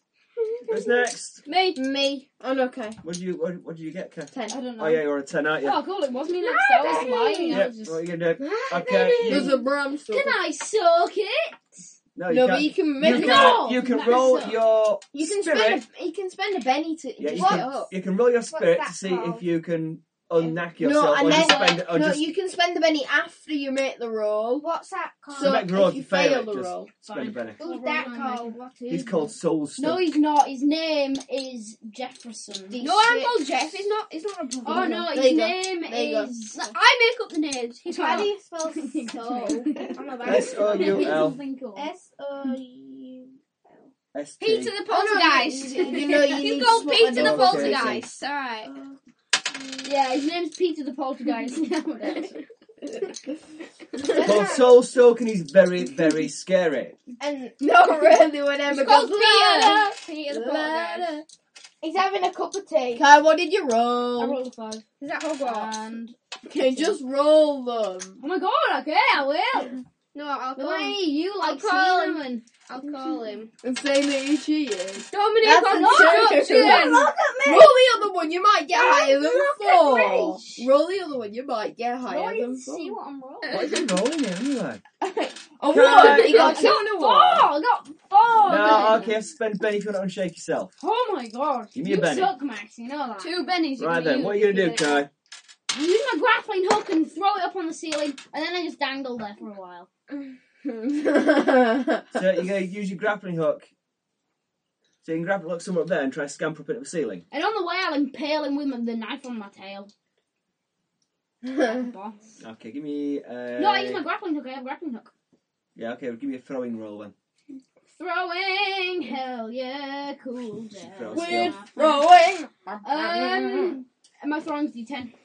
Who's next? Me. Me. Oh, no, okay. What do you what, what do you get, Kev? I don't know. Oh yeah, you're on a ten, aren't you? Oh, cool. It was me next. I was lying. I Yep, was just... what are you gonna do? Okay. Okay. you- There's a bramstone. Can I soak it? no, Oh, you No, but can't. you can You make can, No! you can Not roll so. your You can spirit. spend. A, you can spend a penny to Yeah, to you get can, up. you can roll your spirit that to see called? if you can unknack No, yourself and or just then- spend it or no, just you can spend the penny after you make the roll. What's that Oh. called? So make if the roll, if you you fail fail it, the just- roll, spend a penny. Who's Well, that we're not called? What is He's called Soulstone. No, he's not. His name is Jefferson. D- No, I'm Six. called Jeff. It's not. It's not a problem. Oh no, There his you go. name There you go. is. I make up the names. He's How do not. you spell so? I'm a bad- S O U Oh, L Something cool. S O U. S T. Peter the Oh, no, you- Poltergeist. you- you know you need He's to called swap Peter the another person. Poltergeist. All right. Yeah, his name's Peter the Poltergeist. Called Soulstone and he's very, very scary. and not really when Emma It's goes. called "Blah, Peter. Peter the blah, blah, Poltergeist. blah." He's having a cup of tea. Kai, what did you I roll? rolled a five. Is that Hogwarts? And Okay, just roll them. oh my god, okay, I will. no, I'll call. him. Wait, you like call seeing them and I'll call him. And say that you cheated. Dominic, That's not I'm not true. up to him. Roll the other one, you might get higher than four. British. Roll the other one, you might get No, higher you than can see four. what I'm rolling. What is he rolling in anyway? A one! Kai. You got two and a Four! one. Oh, I got four! No, then. okay, spend a penny if you want to unshake yourself. Oh my god. Give me you a Benny. suck, Max, you know that. Two bennies. you're Right gonna then, use what are you gonna do, to get it. Kai? I use my grappling hook and throw it up on the ceiling, and then I just dangle there for a while. So you're gonna use your grappling hook. So you can grapple hook somewhere up there and try to scamper up into the ceiling. And on the way, I'll impale him with my, the knife on my tail. Boss. Okay, give me. Uh, No, I use my grappling hook. I have a grappling hook. yeah, okay, well, give me a throwing roll then. Throwing, hell yeah, cool. She down. throws We're still. throwing. Um, and my throwing's d10.